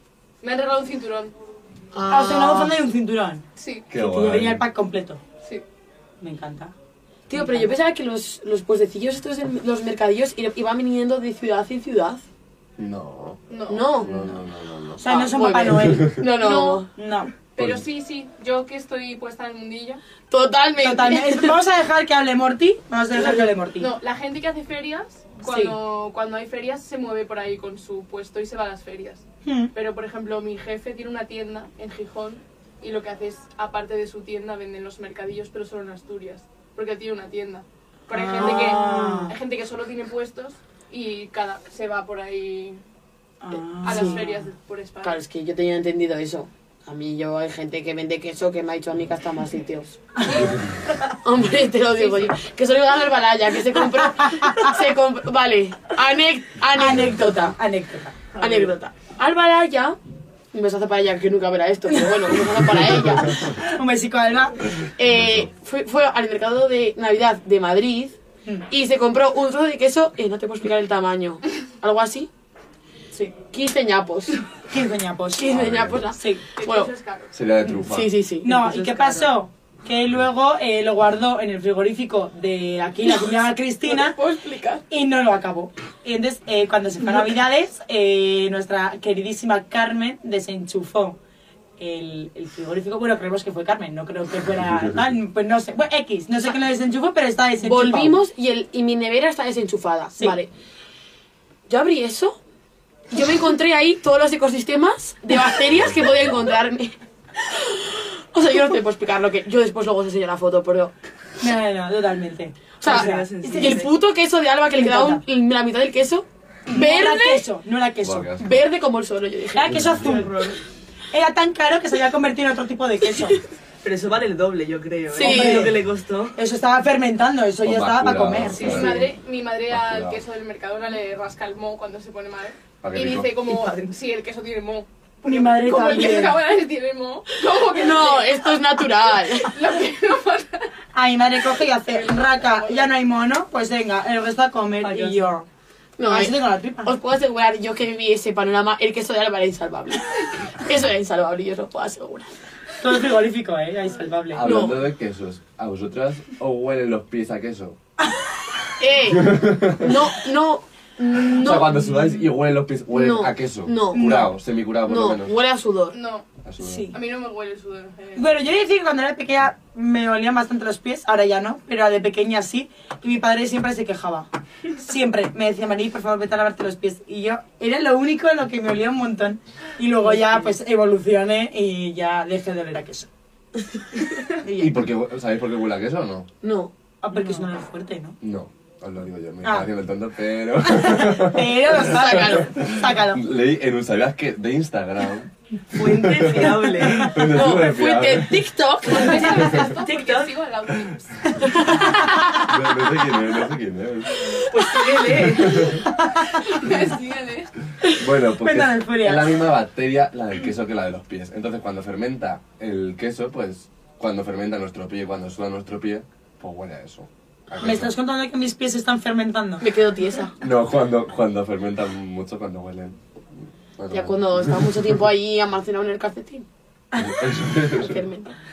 me han regalado un cinturón. Ah, o sea, una bufanda y un cinturón. Sí, Qué Que venía el guay. pack completo. sí. Me encanta. Tío, pero yo pensaba que los, los puestecillos estos, en los mercadillos, i- iban viniendo de ciudad en ciudad. No. No. No. No, no, no, no, no. O sea, no Ah, son muy Papá bien. Noel. No, no, No. no. No. Pero Pues- sí, sí, yo que estoy puesta en el mundillo. Totalmente. Totalmente. Vamos a dejar que hable Morty. Vamos a dejar que hable Morty. No, la gente que hace ferias, cuando, cuando hay ferias se mueve por ahí con su puesto y se va a las ferias. Hmm. Pero, por ejemplo, mi jefe tiene una tienda en Gijón y lo que hace es, aparte de su tienda, venden los mercadillos, pero solo en Asturias, porque él tiene una tienda. Pero hay, gente, Ah. que, hay gente que solo tiene puestos y cada se va por ahí Ah, a las sí. ferias de- por España. Claro, es que yo tenía entendido eso. A mí yo hay gente que vende queso que me ha dicho a mí que hasta más sitios. Hombre, te lo digo yo. Que solo iba a dar balaya, que se compró. Se compró. Vale. Anec- anécdota. Anécdota. Anécdota. Albalaya. Un besazo para ella, que nunca verá esto, pero bueno, un besazo para ella. Un besico, Alba. Eh, fue, fue al mercado de Navidad de Madrid y se compró un trozo de queso, eh, no te puedo explicar el tamaño, algo así, Sí. 15 ñapos. 15 ñapos. 15 ñapos. la- Pues, Sí. Que Bueno, eso es caro. Sería de trufa. sí, sí, sí. No, ¿y qué pasó? Que luego eh, lo guardó en el frigorífico de aquí, la cuñada No te Cristina, puedo explicar. y no lo acabó. Y entonces, eh, cuando se fue a Navidades, eh, nuestra queridísima Carmen desenchufó el, el frigorífico. Bueno, creemos que fue Carmen, no creo que fuera tal, pues no sé. Bueno, X, no sé quién lo desenchufó, pero está desenchufado. Volvimos y, el, y mi nevera está desenchufada. Sí. Vale. Yo abrí eso. y Yo me encontré ahí todos los ecosistemas de bacterias que podía encontrarme. O sea, yo no te puedo explicar lo que. Yo después luego os enseño la foto, pero. No, no, no, totalmente. O sea, O sea, y el puto queso de Alba que le Me quedaba un- encanta. la mitad del queso. No era Verde. queso, no era queso. Guau, qué asco. Verde como el sol, yo dije. Era queso azul. Era tan caro que se había convertido en otro tipo de queso. Pero eso vale el doble, yo creo. Sí. ¿eh? Lo que le costó. Eso estaba fermentando, eso Con ya estaba para bacura, comer. Sí, Claro. mi madre, mi madre Ah, al claro. queso del Mercadona le rasca el mo cuando se pone mal. Ah, qué Y rico. dice como, Mi madre. sí, el queso tiene mo. Mi madre Como el queso también. cabrón tiene mo. ¿Cómo que No, esto es natural. Lo que no pasa. A Ah, mi madre coge y hace raca, ya no hay mono, pues venga, el resto a comer. Ay, y Dios. yo. No, así eh, tengo la tripa. Os puedo asegurar, yo que viví ese panorama, el queso de Alba era insalvable. Eso era insalvable, yo os lo puedo asegurar. Todo el frigorífico, eh, ahí salvable. Hablando de quesos, ¿a vosotras os huelen los pies a queso? Eh, no, no, O sea, no, cuando sudáis y huelen los pies, huelen No, a queso. no. Curado, semicurado por no, lo menos. huele a sudor. No, a sudor. Sí. A mí no me huele el sudor en general. Bueno, yo he de decir que cuando era pequeña me olían bastante los pies, ahora ya no, pero de pequeña sí. Y mi padre siempre se quejaba. Siempre me decía, María, por favor, vete a lavarte los pies. Y yo era lo único en lo que me olía un montón. Y luego ya pues evolucioné y ya dejé de oler a queso. ¿Y por qué, hue- sabéis por qué huele a queso o no? No. Ah, porque es un olor fuerte, ¿no? No, os lo digo yo, me estaba Ah. haciendo el tonto, pero... Pero sácalo, sácalo. Leí en un ¿sabías qué? De Instagram. Fuente fiable. Donde No, estuve fuente fiable. TikTok. ¿Sabes esto? Porque TikTok. sigo a Laura. No, no sé quién es, no sé quién Pues síguele. Síguele. es. Bueno, pues Cuéntanos, es, Furia. es la misma bacteria, la del queso, que la de los pies. Entonces, cuando fermenta el queso, pues cuando fermenta nuestro pie, cuando suda nuestro pie, pues huele a eso. a ¿Me queso. estás contando que mis pies están fermentando? Me quedo tiesa. No, cuando, cuando fermentan mucho, cuando huelen. Bueno, Ya cuando está mucho tiempo ahí almacenado en el calcetín. Fermenta.